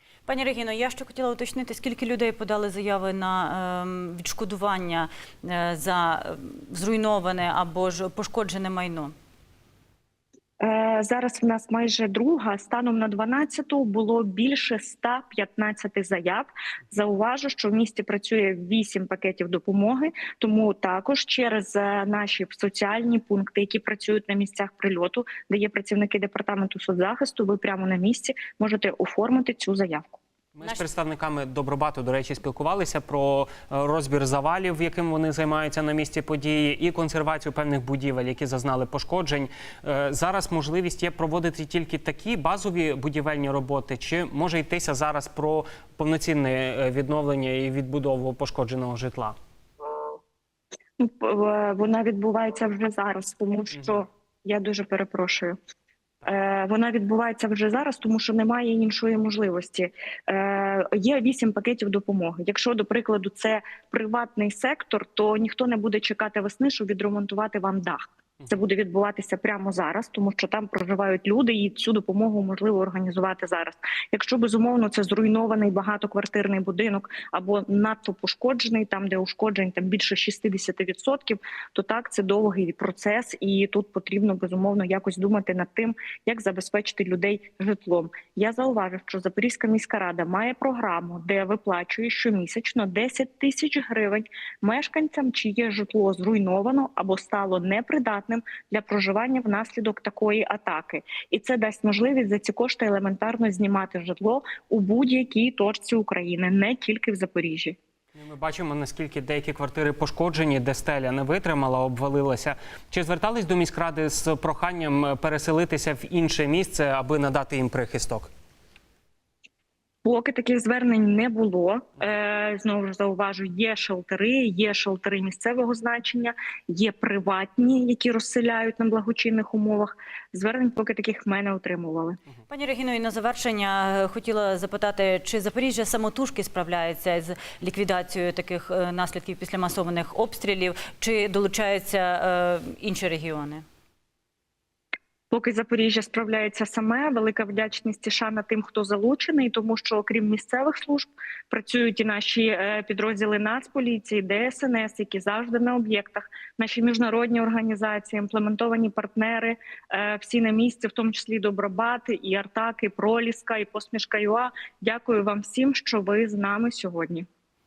Пані Регіно, я ще хотіла уточнити, скільки людей подали заяви на ем, відшкодування е, за ем, зруйноване або ж пошкоджене майно. Зараз в нас майже друга. Станом на 12-ту було більше 115 заяв. Зауважу, що в місті працює 8 пакетів допомоги. Тому також через е, наші соціальні пункти, які працюють на місцях прильоту, де є працівники департаменту соцзахисту, ви прямо на місці можете оформити цю заявку. Ми Наш- з представниками Добробату, до речі, спілкувалися про е, розбір завалів, яким вони займаються на місці події, і консервацію певних будівель, які зазнали пошкоджень. Е, Зараз можливість є проводити тільки такі базові будівельні роботи, чи може йтися зараз про повноцінне е, відновлення і відбудову пошкодженого житла? Вона відбувається вже зараз, тому що я дуже перепрошую. Е, Вона відбувається вже зараз, тому що немає іншої можливості. Е, Є вісім пакетів допомоги. Якщо, до прикладу, це приватний сектор, то ніхто не буде чекати весни, щоб відремонтувати вам дах. Це буде відбуватися прямо зараз, тому що там проживають люди, і цю допомогу можливо організувати зараз. Якщо безумовно це зруйнований багатоквартирний будинок або надто пошкоджений, там де ушкоджень там більше 60%, то так це довгий процес, і тут потрібно безумовно якось думати над тим, як забезпечити людей житлом. Я зауважу, що Запорізька міська рада має програму, де виплачує щомісячно 10 тисяч гривень мешканцям, чиє житло зруйновано або стало непридатним для проживання внаслідок такої атаки, і це дасть можливість за ці кошти елементарно знімати житло у будь-якій точці України, не тільки в Запоріжжі. Ну, Ми бачимо, наскільки деякі квартири пошкоджені, де стеля не витримала, обвалилася. Чи звертались до міськради з проханням переселитися в інше місце, аби надати їм прихисток? Поки таких звернень не було. Е, знову ж зауважу, є шелтери, є шелтери місцевого значення, є приватні, які розселяють на благочинних умовах. Звернень поки таких ми не отримували. Пані Регіно, і на завершення е, хотіла запитати, чи Запоріжжя самотужки справляється з ліквідацією таких е, наслідків після масованих обстрілів, чи долучаються е, інші регіони? Поки Запоріжжя справляється саме, велика вдячність і шана тим, хто залучений, тому що окрім місцевих служб працюють і наші е, підрозділи Нацполіції, ДСНС, які завжди на об'єктах, наші міжнародні організації, імплементовані партнери, е, всі на місці, в тому числі Добробати, і Артак, і Проліска, і Посмішка ЮА. Дякую вам всім, що ви з нами сьогодні.